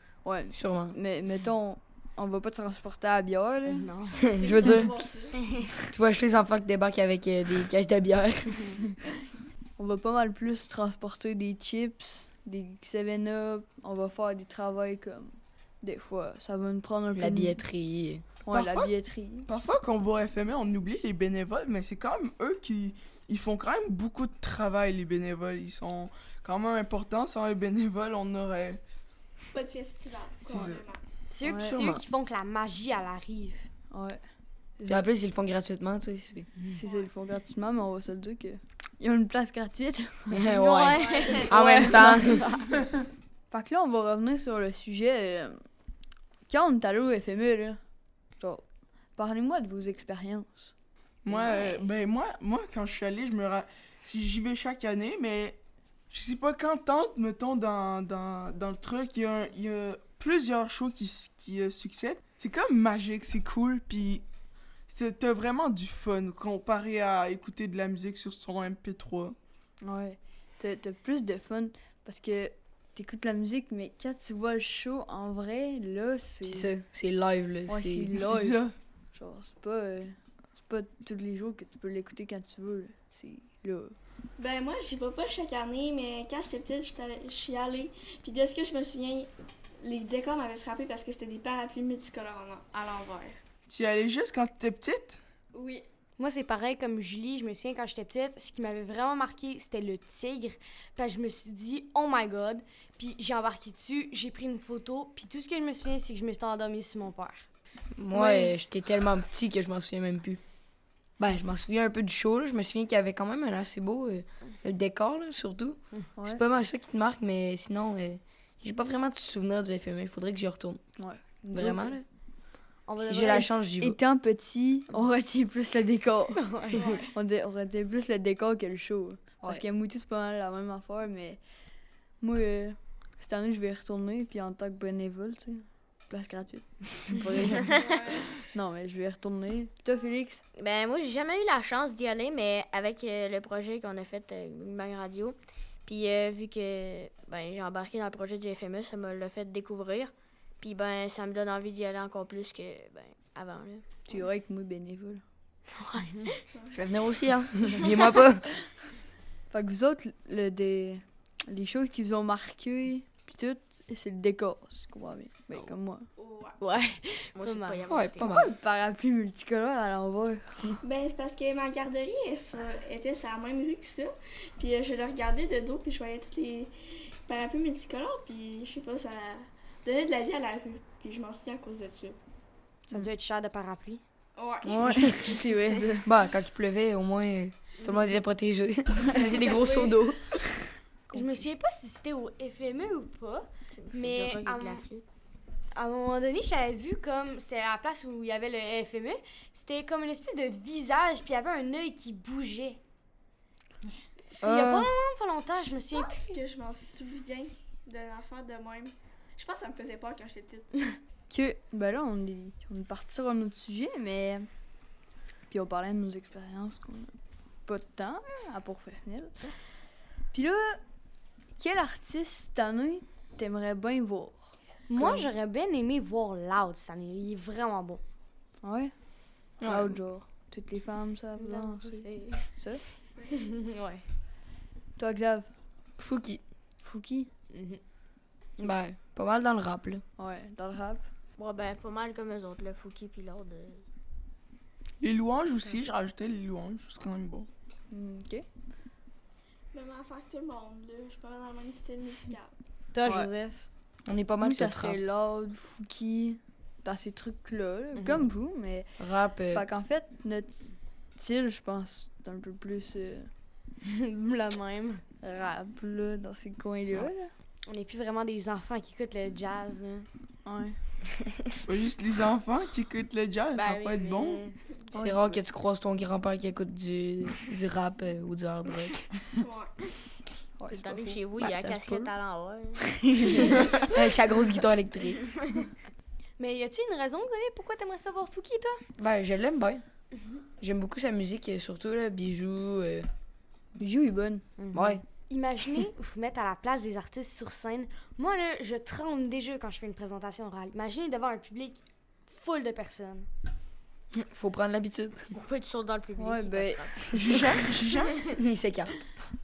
Ouais, Sûrement. mais mettons, on va pas transporter à la bière, là. Non. Eh, Je veux dire, tu vois, je les enfants qui débarquent avec euh, des caisses de bière. On va pas mal plus transporter des chips, des 7-up. On va faire des travails comme. Des fois, ça va nous prendre un peu. La de- billetterie. Ouais, la Parfois- billetterie. Parfois, quand on va au FME, on oublie les bénévoles, mais c'est quand même eux qui. Ils font quand même beaucoup de travail, les bénévoles. Ils sont quand même importants. Sans les bénévoles, on aurait. Pas de festival, C'est ça. C'est eux, Ouais. qui- c'est eux Sûrement. qui font que la magie, elle arrive. Ouais. Puis en plus, ils le font gratuitement, tu sais. C'est ça, ils le font gratuitement, mais on va se le dire que. Ils ont une place gratuite. c'est- ouais. En même temps. Fait que là, on va revenir sur le sujet. euh, Quand on est allé au FME, là, genre, parlez-moi de vos expériences. Moi, euh, ben moi, moi, quand je suis allée, je me ra- si j'y vais chaque année, mais je sais pas quand tente, mettons, dans, dans, dans le truc, il y, a un- il y a plusieurs shows qui, s- qui euh, succèdent. C'est comme magique, c'est cool, puis c'est- t'as vraiment du fun comparé à écouter de la musique sur son MP3. Ouais. T'as t'as plus de fun parce que t'écoutes la musique, mais quand tu vois le show en vrai, là, C'est c'est. ça. C'est live, là. Ouais, c'est- c'est- C'est Live. ça. Genre, c'est pas. euh, c'est pas tous les jours que tu peux l'écouter quand tu veux. là. C'est là. Ben moi, j'y vais pas chaque année, mais quand j'étais petite, j'étais allée- je suis allée. Puis de ce que je me souviens, les décors m'avaient frappé parce que c'était des parapluies multicolores en- à l'envers. Tu y allais juste quand t'étais petite? Oui. Moi, c'est pareil comme Julie. Je me souviens quand j'étais petite, ce qui m'avait vraiment marqué, c'était le tigre. Puis je me suis dit, oh my god. Puis j'ai embarqué dessus, j'ai pris une photo. Puis tout ce que je me souviens, c'est que je me suis endormie sur mon père. Moi, euh, j'étais tellement petit que je m'en souviens même plus. Ben, je m'en souviens un peu du show. là. Je me souviens qu'il y avait quand même un assez beau euh, le décor, là, surtout. Ouais. C'est pas mal ça qui te marque, mais sinon, euh, j'ai pas vraiment de souvenir du FME. Il faudrait que j'y retourne. Nous Vraiment, autres, là. On Si devrait- j'ai la chance, j'y vais. Étant petit, on retient plus le décor. on, dé- on retient plus le décor que le show. Parce Ouais. que Mouti, c'est pas mal la même affaire, mais moi, euh, cette année, je vais y retourner, puis en tant que bénévole, tu sais, place gratuite. Pour les gens. non, mais je vais y retourner. Toi, Félix, Ben moi j'ai jamais eu la chance d'y aller, mais avec euh, le projet qu'on a fait euh, Big Bang Radio, puis euh, vu que ben j'ai embarqué dans le projet du FME, ça me l'a fait découvrir, puis ben ça me donne envie d'y aller encore plus que ben avant là. tu iras avec moi bénévole. Je vais venir aussi, hein. Oubliez-moi pas. Fait que vous autres, le, des, les choses qui vous ont marqué, puis tout, c'est le décor, si je comprends bien. Ben, comme moi. Ouais. Moi c'est Pas pas y mal. avoir Ouais, été. pas mal. Le parapluie multicolore à l'envers. Ben c'est parce que ma garderie elle, sur- était sur la même rue que ça. Puis euh, je le regardais de dos, puis je voyais tous les parapluies multicolores, puis je sais pas, ça donnait de la vie à la rue. Puis je m'en souviens à cause de ça. Ça doit être cher de parapluie. Ouais. Ouais, c'est vrai, ça. Bah, quand il pleuvait, au moins, euh, tout le monde était protégé. C'était des gros seaux d'eau. Je me souviens pas si c'était au FME ou pas. Je Mais, dirais qu'il y a de à la mon- flûte. À un moment donné, j'avais vu comme c'était la place où il y avait le FME. C'était comme une espèce de visage, puis il y avait un œil qui bougeait. C'était il y a Ah. pas longtemps, pas longtemps, je me souviens plus. Parce que je m'en souviens d'un enfant de même. Je pense que ça me faisait peur quand j'étais petite. que ben là on est on est parti sur un autre sujet mais puis on parlait de nos expériences qu'on a pas de temps là, à professionnel puis là Quel artiste cette année t'aimerais bien voir? Moi, j'aurais bien aimé voir Loud cette année. Il est vraiment bon. Ouais. L'autre jour. Toutes les femmes savent danser. Ça? ouais. Toi, Xav? Fouki. Fouki? Mhm. Ben, pas mal dans le rap, là. Ouais, dans le rap. Bon, ben, pas mal comme eux autres, le Fouki puis l'autre. euh, Les louanges aussi, je rajoutais les louanges, c'est quand même bon. Mm, Ok. Même affaire que tout le monde, là. Je suis pas dans le même style musical. Toi, Ouais. Joseph? On est pas mal Moi, ça tout rap. serait Loud, Fouki, dans ces trucs-là, là, comme vous, mais... Rap, Mhm. euh, Fait qu'en fait, notre style, je pense, c'est un peu plus euh, le même. rap, là, dans ces coins-là. On n'est plus vraiment des enfants qui écoutent le jazz. Là. là. Ouais. Pas juste les enfants qui écoutent le jazz, ça va oui, pas être mais- bon. Ouais, c'est rare que tu croises ton grand-père qui écoute du, du rap euh, ou du hard rock. Ouais. Ouais, Puis c'est pas t'arrives faux. chez vous, il Bah, Ouais, y a la ça se casquette peut. à l'envers. Avec sa grosse guitare électrique. Mais y a-tu une raison, Xavier, pourquoi t'aimerais savoir Fouki, toi Ben, je l'aime bien. Mhm. J'aime beaucoup sa musique, euh, surtout, là, bijoux. euh, Bijou est bonne. Ouais. Imaginez vous mettre à la place des artistes sur scène. Moi, là, je tremble déjà quand je fais une présentation orale. Imaginez devant un public full de personnes. Faut prendre l'habitude. Pourquoi tu sautes dans le public? Ouais, il ben- t'attrape? J'ai jamais, j'ai jamais, Il s'écarte.